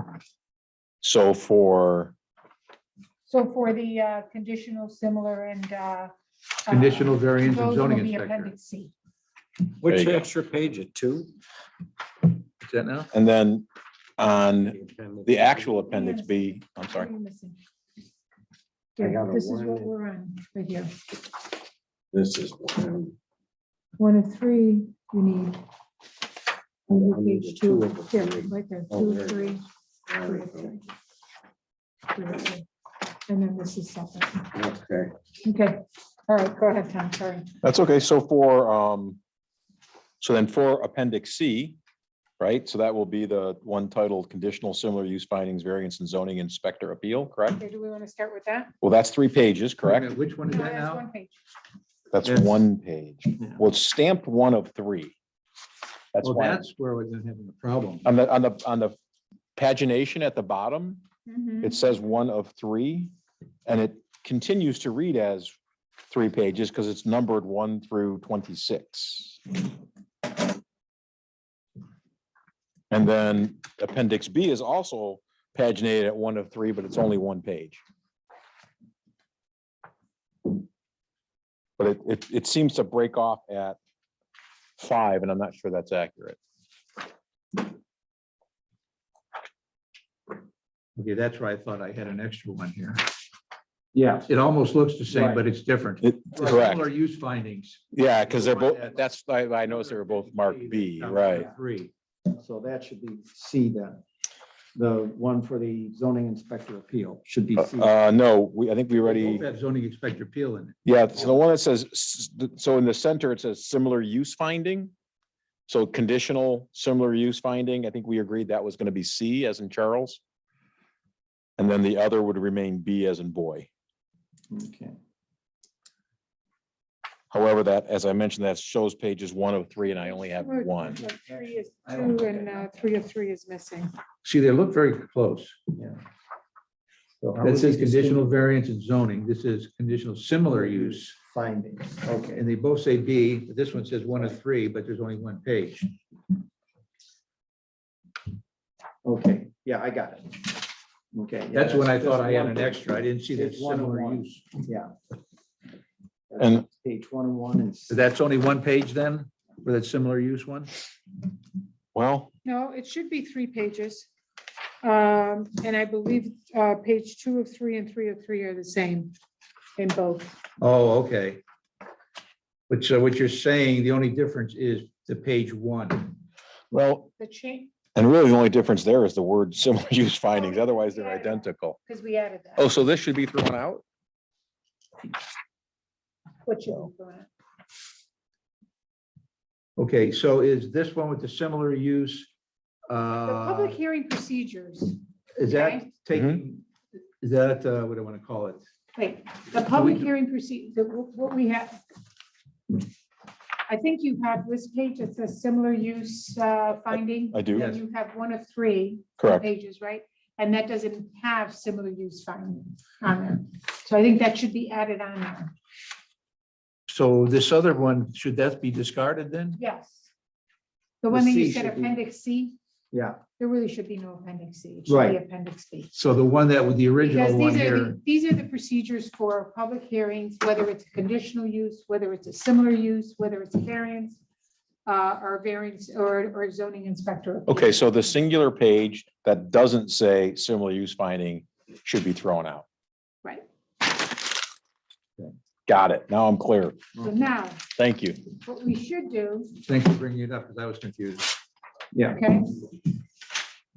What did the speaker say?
So for, So for the uh, conditional, similar and. uh, Conditional uh, variance and those zoning will be inspector. Appendix C. There Which you go. extra page, a two? Is that now? and then on the actual appendix B, I'm What sorry, are you missing? I Here, got a This is one. what we're on, right here. This is. one. One of three you need. Oh, I On need the page two two, of the here, three. right there, Oh, two, there it three, There two, we three. go. two, three. And then this is separate. Okay. Okay, all right, go ahead, Tom, sorry. that's okay, so for, um, so then for appendix C, right, so that will be the one titled conditional similar use findings variance and zoning inspector appeal, correct? Okay, do we want to start with that? Well, that's three Wait pages, a correct? minute, Which one is No, that that's now? one page. That's Yes. one page. Yeah. Well, it's stamped one of three. That's Well, why, Oh, that's where we're then having a problem. on the, on the, on the pagination at the bottom, Mhm. it says one of three, and it continues to read as three pages because it's numbered one through twenty-six. And then appendix B is also paginated at one of three, but it's only one page. But it, it, it seems to break off at five, and I'm not sure that's accurate. Okay, that's where I thought I had an extra one here. yeah, It almost looks the same, Right. but it's different. It- Correct. Similar use findings. Yeah, because they're The one both, that- that's, I, I noticed they were both marked B, Down to right? Three. so that should be C then. The one for the zoning inspector appeal should be C. Uh, no, we, I think we already, Both have zoning inspector appeal in it. yeah, so the one that says, s- so in the center, it says similar use finding. So conditional, similar use finding, I think we agreed that was gonna be C as in Charles. And then the other would remain B as in boy. Okay. However, that, as I mentioned, that shows pages one of three and I only have Sure, one. two of Three is I don't two think I and got uh, three of three is missing. See, they look very close. So how would This is we distinguish conditional variance and zoning. This is conditional similar use. Findings, okay. And they both say B, but this one says one of three, but there's only one page. Okay, yeah, I got it. Okay. yeah, That's when I that's thought I had one an page. extra. I didn't see that It's one and similar one. use. Yeah. And- Page one and one and. So That's only one page then, for that similar use one? Well, No, it should be three pages. Um, And I believe uh, page two of three and three of three are the same in both. Oh, okay. But so what you're saying, the only difference is the page one. well, The change, and really the only difference there is the word similar use findings, otherwise they're identical. because we added that. Oh, so this should be thrown out? What you were doing. Okay, so is this one with the similar use? The uh, public hearing procedures, Is that okay. taking, Mm-hmm. is that, uh, what do I want to call it? wait, the public hearing proceed, the- what we have. I think you have this page, it's a similar use uh, finding. I do, Yes. And you have one of three. correct. pages, right? And that doesn't have similar use finding on there. So I think that should be added on there. So this other one, should that be discarded then? Yes. The one that The you C said should be- appendix C, Yeah, there really should be no appendix C. It should be Right. appendix B. So the one that with the Because original one these are, the- here, these are the procedures for public hearings, whether it's a conditional use, whether it's a similar use, whether it's a variance, uh, or variance, or, or zoning inspector. Okay, so the singular page that doesn't say similar use finding should be thrown out. Right. Got it. Now I'm clear. So now, Thank you. what we should do, thanks for bringing it up because I was confused. yeah. Okay.